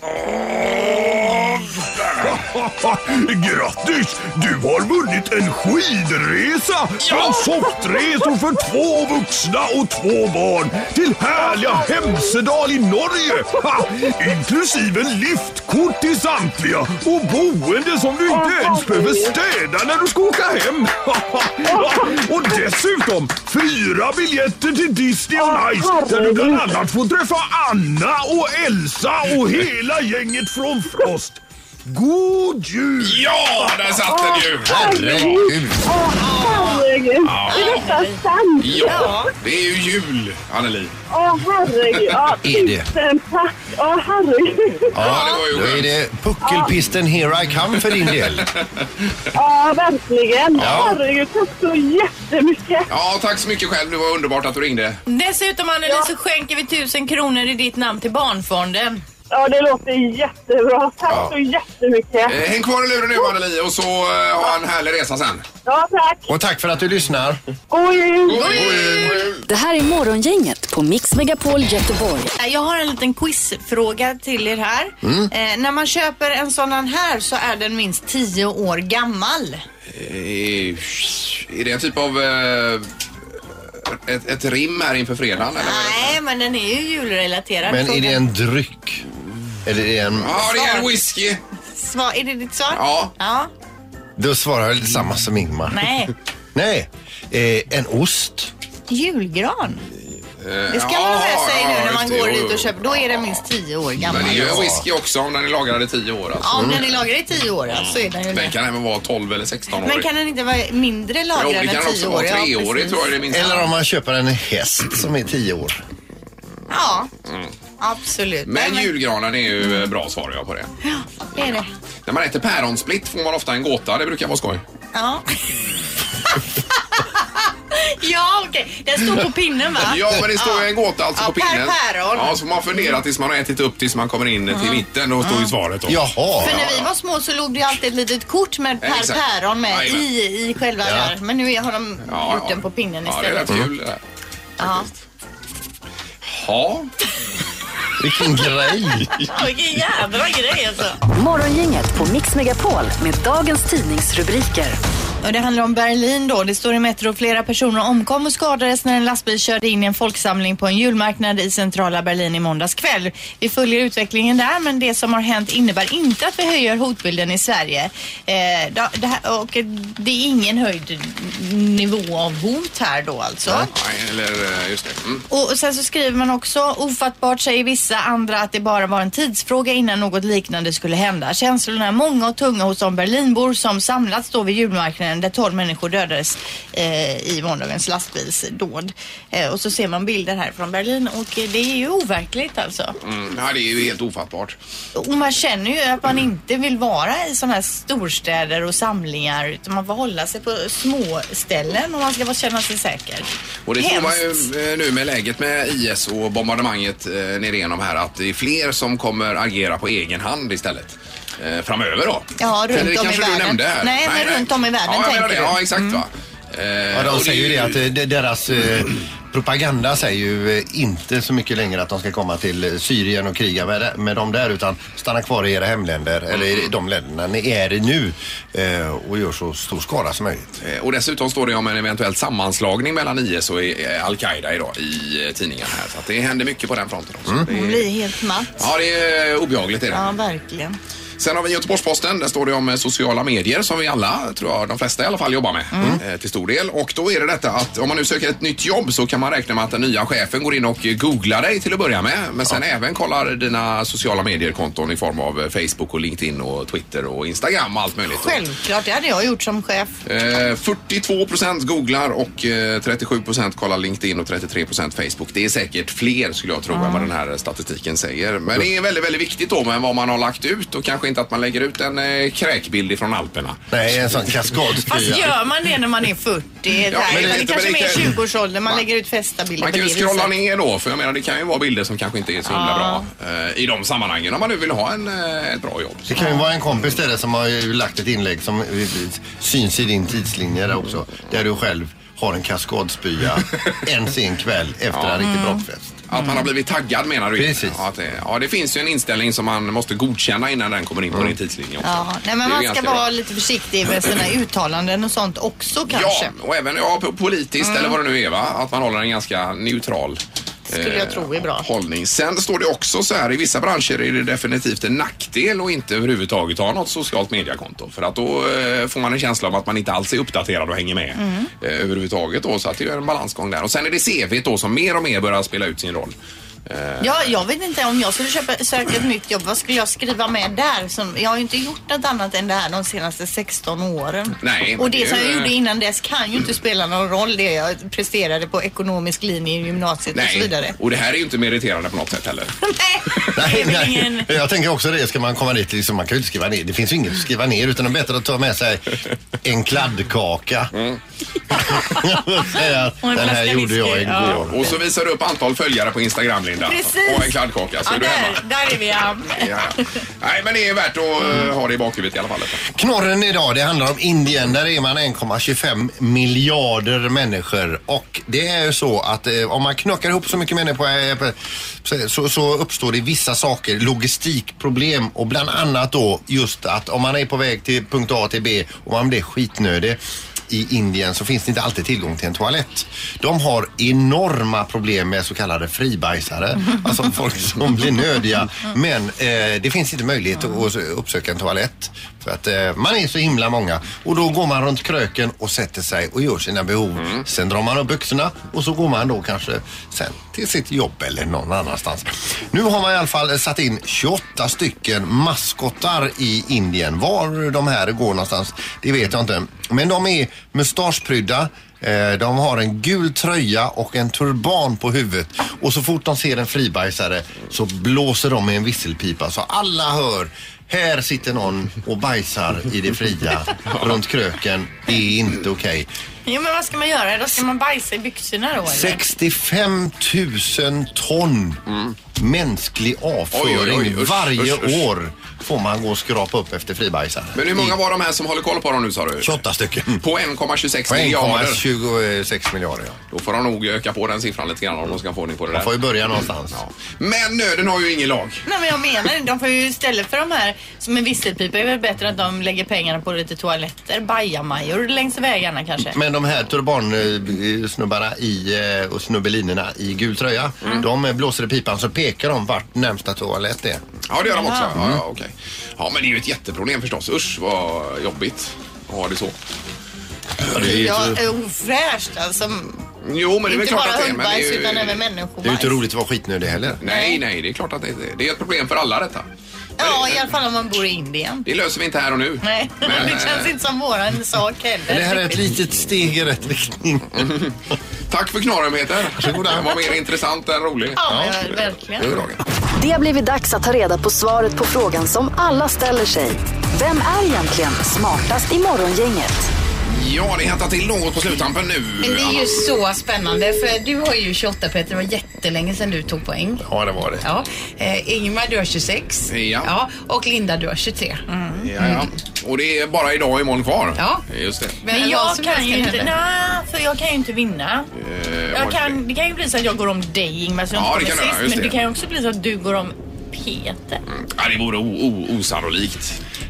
Grattis! Du har vunnit en skidresa från Softresor för två vuxna och två barn till härliga Hemsedal i Norge. Ha! Inklusive liftkort till samtliga och boende som du inte ens behöver städa när du ska åka hem. Ha, ha. Ja, Och dessutom fyra biljetter till Disney on Ice där du bland annat får träffa Anna och Elsa och hela gänget från Frost. God jul! Ja, där satt den ju! Herregud. Herregud. Det är nästan sant. Ja, det är ju jul, Anneli. Åh, herregud. Ja, Är det? tusen tack. Åh, herregud. det Ja, var ju då är skönt. det puckelpisten Here I Come för din del. Ja, verkligen. Ja. Herregud, tack så jättemycket. Ja, tack så mycket själv. Det var underbart att du ringde. Dessutom Anneli så skänker vi tusen kronor i ditt namn till Barnfonden. Ja, det låter jättebra. Tack så jättemycket. Eh, Häng kvar i luren nu, Anneli, och så eh, ha en härlig resa sen. Ja, tack. Och tack för att du lyssnar. God jul! God jul! God jul! Det här är Morgongänget på Mix Megapol Göteborg. Jag har en liten quizfråga till er här. Mm. Eh, när man köper en sådan här så är den minst 10 år gammal. Eh, Är det en typ av eh, ett, ett rim här inför fredagen? Eller? vad är det? Nej, men den är ju julrelaterad. Men är Frågan- det en dryck? Eller är det en... Ja, det är en whisky. Svar, är det ditt svar? Ja. ja. Då svarar jag lite samma som Ingmar. Nej. Nej. Eh, en ost. Julgran. Det ska ja, man ha med sig ja, nu när just man det. går Jo, ut jo. och köper. Då är den minst 10 år gammal. Men det är ju Ja. whisky också om den är lagrad i tio år. Alltså. Ja, om den är lagrad i 10 år ja, så är den ju Den det. kan även vara 12 eller 16 år. Men kan den inte vara mindre jo, lagrad det än kan 10 också år? vara Ja, treårig precis. tror jag det minsta. Eller om man köper en häst som är tio år. Ja. Absolut. Nej, Mm. Men julgranen är ju eh, bra svar jag på det. det är det. När man äter päronsplitt får man ofta en gåta. Det brukar vara skoj. Ja. ja, okej. Den står på pinnen va? Ja, men det står ju en gåta alltså Ja, på pinnen. Per päron. Ja, så får man fundera tills man har ätit upp tills man kommer in till mitten. Då står ju svaret då. Jaha. För när vi var små så låg det ju alltid ett litet kort med Ja, Per exakt. Päron med Jajamän. i, i själva där. Men nu har de Ja, gjort ja. den på pinnen Ja, det är istället. Mm. rätt kul det där. Ja. Ja, Vilken grej. Ja, Vilken jävla grej alltså. Morgongänget på Mix Megapol med dagens tidningsrubriker. Och det handlar om Berlin då. Det står i Metro flera personer omkom och skadades när en lastbil körde in i en folksamling på en julmarknad i centrala Berlin i måndags kväll. Vi följer utvecklingen där men det som har hänt innebär inte att vi höjer hotbilden i Sverige. Eh, da- det, här, och eh, det är ingen höjd nivå av hot här då alltså. nej, eller eh, just det. Mm. Och och sen så skriver man också ofattbart säger vissa andra att det bara var en tidsfråga innan något liknande skulle hända. Känslorna är många och tunga hos de Berlinbor som samlats då vid julmarknaden där 12 människor dödades eh, i måndagens lastbilsdåd. Eh, och så ser man bilder här från Berlin och eh, det är ju overkligt alltså. Mm. Ja, det är ju helt ofattbart. Och man känner ju att man inte vill vara i sådana här storstäder och samlingar utan man får hålla sig på små ställen om man ska vara- känna sig säker. Och det får man Hemskt. ju eh, nu med läget med IS och bombardemanget eh, nere igenom här att det är fler som kommer agera på egen hand istället. eh, Framöver då? Ja, runt Eller det om i kanske du världen. nämnde här. Nej, men runt om i världen ja, jag menar tänker det. du. Mm. Ja, exakt va. Eh, Ja, och de det säger ju det är att eh, de- deras eh, propaganda säger ju eh, inte så mycket längre att de ska komma till eh, Syrien och kriga med, de- med dem där utan stanna kvar i era hemländer eller i de länderna ni är i nu eh, och gör så stor skada som möjligt. Eh, Och dessutom står det om en eventuell sammanslagning mellan IS och eh, Al-Qaida idag i eh, tidningen här. Så att det händer mycket på den fronten också. Mm. Man blir helt matt. Ja, det är eh, obehagligt är det. Ja, verkligen. Sen har vi Göteborgs-Posten. Där står det om eh, sociala medier som vi alla, tror jag, de flesta i alla fall jobbar med eh, till stor del. Och då är det detta att om man nu söker ett nytt jobb så kan man räkna med att den nya chefen går in och eh, googlar dig till att börja med. Men sen även kollar dina sociala medier-konton i form av eh, Facebook och LinkedIn och Twitter och Instagram och allt möjligt. Självklart, det hade jag gjort som chef. Eh, 42 procent googlar och eh, 37 procent kollar LinkedIn och 33 procent Facebook. Det är säkert fler skulle jag tro än vad den här statistiken säger. Men det är väldigt, väldigt viktigt då med vad man har lagt ut och kanske inte att man lägger ut en eh, kräkbild ifrån Alperna. Nej, en sån Fast kaskadspya. gör man det när man är 40? Ja, där, men det, det- det kanske men det är kan- 20-årsåldern man Man- lägger ut festa bilder Man på kan det ju scrolla viset. ner då, för jag menar det kan ju vara bilder som kanske inte är så himla bra eh, i de sammanhangen om man nu vill ha en, eh, ett bra jobb. Det kan ju vara en kompis till dig som har ju lagt ett inlägg som eh, syns i din tidslinje där också. Där du själv har en kaskadspya en sen kväll efter en riktig brottfest. Att man har blivit taggad menar du? Precis. Ja, att det, ja, det finns ju en inställning som man måste godkänna innan den kommer in på din tidslinje också. Ja, nej, Det är men ju man ska ganska bra. vara lite försiktig med sina uttalanden och sånt också kanske. Mm. Ja, Eh, och även ja, po- politiskt eller vad det nu är va? Att man håller en ganska neutral eh, Skulle jag tro är bra. hållning. Sen står det också så här, i vissa branscher är det definitivt en nackdel att inte överhuvudtaget ha något socialt mediekonto. För att då eh, får man en känsla av att man inte alls är uppdaterad och hänger med Mm. eh, överhuvudtaget. Då, så att det är en balansgång där. Och sen är det CV då som mer och mer börjar spela ut sin roll. Ja, jag vet inte om jag skulle köpa, söka ett nytt jobb, vad skulle jag skriva med där? Som, jag har ju inte gjort något annat än det här de senaste 16 åren. Nej, men och det, det är som ju- jag gjorde innan dess kan ju inte spela någon roll det jag presterade på ekonomisk linje i gymnasiet och så vidare. och det här är ju inte meriterande på något sätt heller. Nej, det är väl ingen... Jag tänker också det, ska man komma dit liksom, man kan ju inte skriva ner, det finns ju inget att skriva ner utan det är bättre att ta med sig en kladdkaka. Säga, Och en Den här flaska gjorde jag whisky, ja. igår. Och så visar du upp antal följare på Instagram Linda. Precis. Och en kladdkaka så Ja, är du hemma. där, där är vi ja. Ja, ja. Nej, men det är värt att Mm. eh, ha det i bakhuvudet i alla fall. detta. Knorren idag, det handlar om Indien. Där är man 1,25 miljarder människor. Och det är ju så att eh, om man knockar ihop så mycket människor eh, på- så- så, så uppstår det vissa saker, logistikproblem och bland annat då just att om man är på väg till punkt A till B och man blir skitnödig i Indien så finns det inte alltid tillgång till en toalett. De har enorma problem med så kallade fribajsare, alltså folk som blir nödiga. Men eh, det finns inte möjlighet att uppsöka en toalett för att eh, man är så himla många. Och då går man runt kröken och sätter sig och gör sina behov. Sen drar man upp byxorna och så går man då kanske sen till sitt jobb eller någon annanstans. Nu har man i alla fall satt in 28 stycken maskottar i Indien. Var de här går någonstans, det vet jag inte. Men de är mustaschprydda, Eh, de har en gul tröja och en turban på huvudet. Och så fort de ser en fribajsare så blåser de med en visselpipa så alla hör här sitter någon och bajsar i det fria runt kröken. Det är inte okej. Jo, men vad ska man göra? Då ska man bajsa i byxorna då, eller? 65 000 ton mänsklig avföring Oj, oj, oj, usch, varje usch, usch. år får man gå och skrapa upp efter fribajsare. Men hur många var de här som håller koll på dem nu sa du? 28 stycken. På 1,26 På miljarder. 1,26 miljarder. Ja. Då får de nog öka på den siffran lite grann om de ska få ordning på det Man får där. ju börja någonstans. Men nöden har ju ingen lag. Nej men jag menar det. de får ju istället för de här som är visselpipa är väl bättre att de lägger pengarna på lite toaletter, bajamajor längs vägarna kanske. Men de här turbansnubbarna i, eh, och snubbelinerna i gul tröja, Mm. de eh, blåser i pipan så pekar de vart närmsta toalett är. Ja, det gör de också. Ja, Mm. ja, okej. ja, men det är ju ett jätteproblem förstås. Usch vad jobbigt att ha det så. Ja, ofräscht alltså. Jo, men det är väl Inte klart bara att det är. Men det hundbajs är ju... utan även Det är ju människobajs. inte roligt att vara skitnödig heller. Nej, nej, det är klart att det är. Det är ett problem för alla detta. Ja, i alla fall om man bor i Indien. Det löser vi inte här och nu. eh, Nej, men det känns inte som våran sak heller. Men det här är ett litet steg i rätt riktning. Tack för knorrenheter. Varsågoda. Det var mer intressant än rolig. Ja, men verkligen. Det var dagen. Det har blivit dags att ta reda på svaret på frågan som alla ställer sig. Vem är egentligen smartast i morgongänget? Ja, det hettar till något på sluttampen nu. Men det är Anna. ju så spännande för du har ju 28 Peter, det var jättelänge sedan du tog poäng. Ja, det var det. Ja. Eh, Ingmar du har 26. Ja. Och Linda du har 23. Mm. Ja, ja. Och det är bara idag och imorgon kvar. Ja. Just det. Men vad jag som kan helst ju inte, hända. nej, för jag kan ju inte vinna. Eh, Jag vad- kan, det kan ju bli så att jag går om dig Ingmar, så jag Ja, inte det kan kommer det, sist. just men det. det Mm. kan ju också bli så att du går om Peter. Ja, det vore o- o- osannolikt.